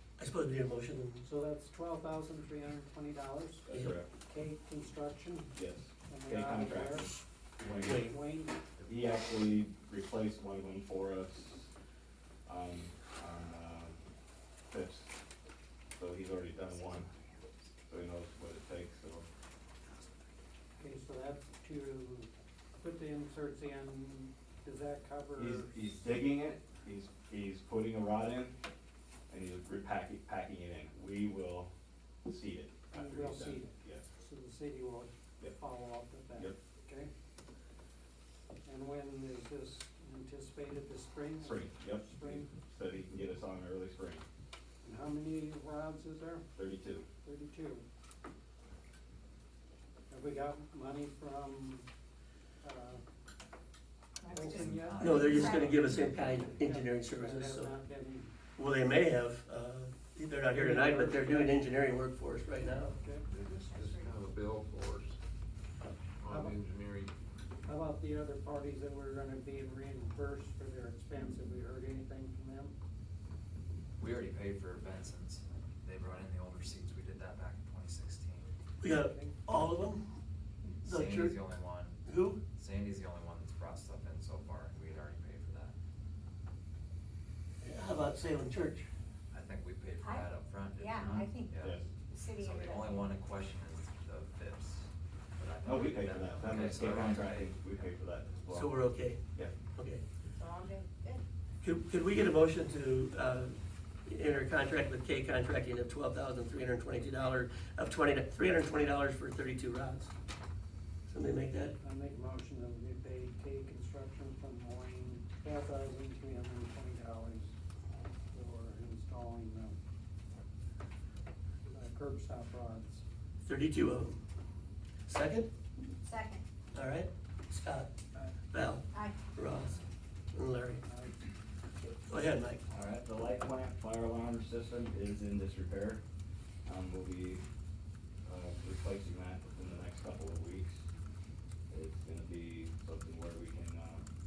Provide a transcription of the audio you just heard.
I suppose we need a motion. So that's twelve thousand three hundred and twenty dollars, That's Yep. correct. K Construction, Yes. and K they're out of there. contracting. Wayne, Wait. Wayne. Wayne, he actually replaced one of them for us, um, on, uh, fifth. So he's already done one, so he knows what it takes, so. okay, so that's to put the inserts in, does that cover? He's, he's digging it, he's, he's putting a rod in, and he's repacking, packing it in. We will seed it We after will he's done. seed it. Yes, So the city will Yep. follow up with that? Yep. Okay. And when is this anticipated, this spring? spring, yep. Spring. So he can get us on early spring, And how many rods is there? thirty-two. Thirty-two. Have we got money from, uh, It's just- Wilson yet? No, they're just gonna give us in kind engineering services, Has so, not been, well, they may have, uh, they're not here tonight, but they're doing engineering work for us right now. okay. This is kind of a bill for us on engineering. How about the other parties that were gonna be reimbursed for their expense? Have we heard anything from them? We already paid for Benson's. They brought in the old receipts. We did that back in twenty sixteen. We got all of them? The church- Sandy's the only one, Who? Sandy's the only one that's brought stuff in so far. We had already paid for that. How about Salem Church? I think we paid for I- that up front. didn't yeah, we? I think- Yeah. Yes. The city So ended the up- only one in question is the Phipps. but I Oh, thought we did paid for that, that Okay, was so K everyone contracting, paid. we paid for that as well. So we're okay, Yeah, okay. So I'm good. Could, could we get a motion to, uh, enter a contract with K Contracting of twelve thousand three hundred and twenty-two dollars, of twenty, three hundred and twenty dollars for thirty-two rods? Somebody make that? I make a motion that we pay K Construction from Wayne twelve thousand three hundred and twenty dollars for installing the uh, curb stop rods. Thirty-two of them. Second? Second, All right, Scott, Aye. Val, aye. Ross, and Larry. Go ahead, Mike. all right, the light plant fire alarm system is in disrepair. Um, we'll be, uh, replacing that within the next couple of weeks. It's gonna be uh,